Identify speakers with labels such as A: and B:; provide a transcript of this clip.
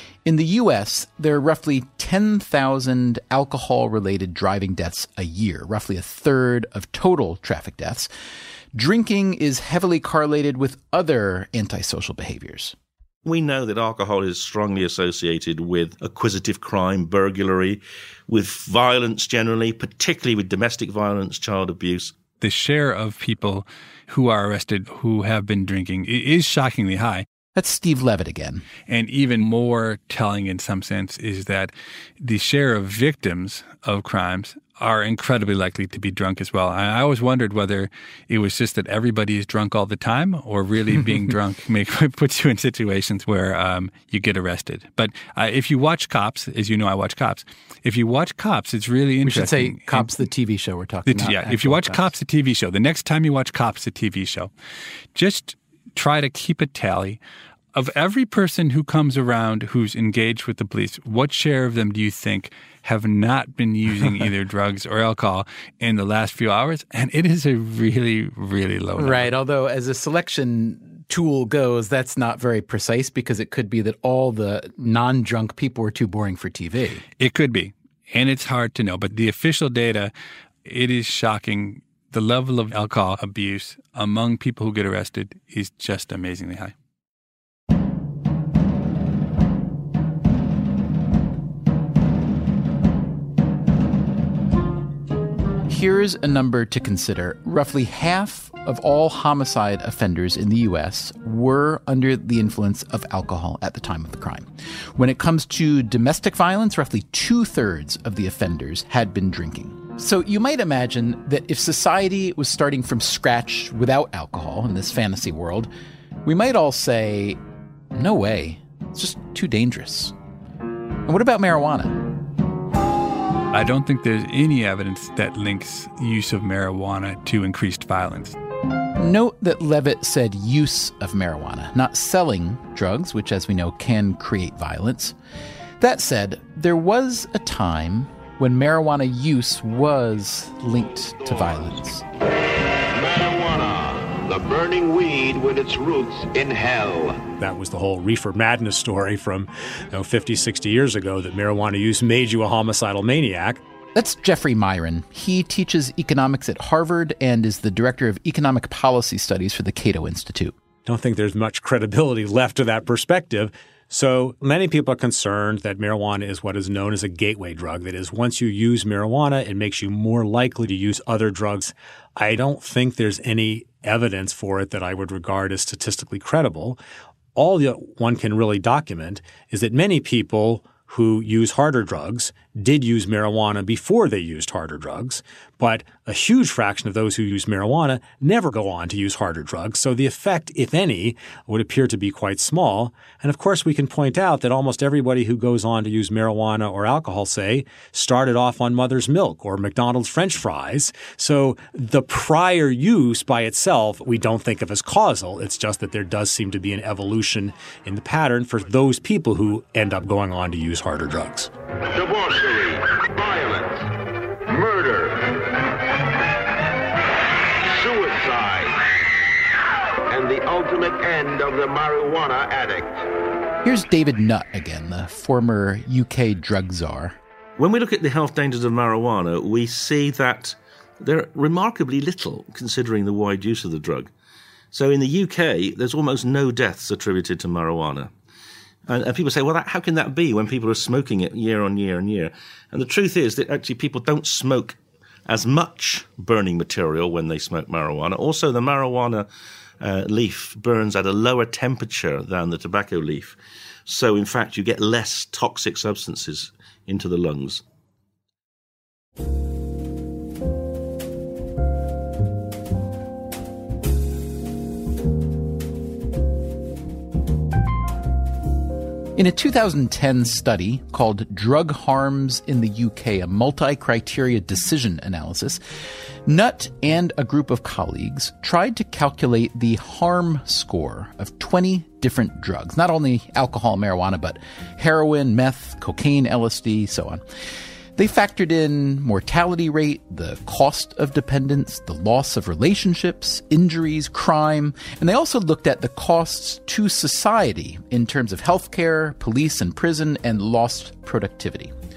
A: In the US, there are roughly 10,000 alcohol related driving deaths a year, roughly a third of total traffic deaths. Drinking is heavily correlated with other antisocial behaviors.
B: We know that alcohol is strongly associated with acquisitive crime, burglary, with violence generally, particularly with domestic violence, child abuse.
C: The share of people who are arrested who have been drinking is shockingly high.
A: That's Steve Levitt again.
C: And even more telling in some sense is that the share of victims of crimes are incredibly likely to be drunk as well. I always wondered whether it was just that everybody is drunk all the time, or really being drunk make, puts you in situations where um, you get arrested. But uh, if you watch Cops, as you know, I watch Cops. If you watch Cops, it's really interesting.
A: We should say Cops, the TV show we're talking
C: the,
A: about.
C: Yeah, if you watch Cops. Cops, the TV show, the next time you watch Cops, the TV show, just try to keep a tally of every person who comes around who's engaged with the police, what share of them do you think have not been using either drugs or alcohol in the last few hours? And it is a really, really low number.
A: Right. Although, as a selection tool goes, that's not very precise because it could be that all the non drunk people were too boring for TV.
C: It could be. And it's hard to know. But the official data, it is shocking. The level of alcohol abuse among people who get arrested is just amazingly high.
A: Here's a number to consider. Roughly half of all homicide offenders in the US were under the influence of alcohol at the time of the crime. When it comes to domestic violence, roughly two thirds of the offenders had been drinking. So you might imagine that if society was starting from scratch without alcohol in this fantasy world, we might all say, no way, it's just too dangerous. And what about marijuana?
C: I don't think there's any evidence that links use of marijuana to increased violence.
A: Note that Levitt said use of marijuana, not selling drugs, which, as we know, can create violence. That said, there was a time when marijuana use was linked to violence.
D: Marijuana, the burning weed with its roots in hell.
E: That was the whole reefer madness story from you know, 50, 60 years ago that marijuana use made you a homicidal maniac.
A: That's Jeffrey Miron. He teaches economics at Harvard and is the director of economic policy studies for the Cato Institute.
E: Don't think there's much credibility left to that perspective. So many people are concerned that marijuana is what is known as a gateway drug. That is, once you use marijuana, it makes you more likely to use other drugs. I don't think there's any evidence for it that I would regard as statistically credible. All that one can really document is that many people who use harder drugs did use marijuana before they used harder drugs, but a huge fraction of those who use marijuana never go on to use harder drugs. So the effect, if any, would appear to be quite small. And of course, we can point out that almost everybody who goes on to use marijuana or alcohol, say, started off on mother's milk or McDonald's french fries. So the prior use by itself, we don't think of as causal. It's just that there does seem to be an evolution in the pattern for those people who end up going on to use harder drugs.
D: End of the marijuana addict.
A: Here's David Nutt again, the former UK drug czar.
B: When we look at the health dangers of marijuana, we see that they're remarkably little considering the wide use of the drug. So in the UK, there's almost no deaths attributed to marijuana. And, and, people say, well, that, how can that be when people are smoking it year on year and year? And the truth is that actually people don't smoke as much burning material when they smoke marijuana. Also, the marijuana uh, leaf burns at a lower temperature than the tobacco leaf. So, in fact, you get less toxic substances into the lungs.
A: In a 2010 study called Drug Harms in the UK, a multi criteria decision analysis, Nutt and a group of colleagues tried to calculate the harm score of 20 different drugs, not only alcohol, marijuana, but heroin, meth, cocaine, LSD, so on. They factored in mortality rate, the cost of dependence, the loss of relationships, injuries, crime, and they also looked at the costs to society in terms of healthcare, police and prison, and lost productivity.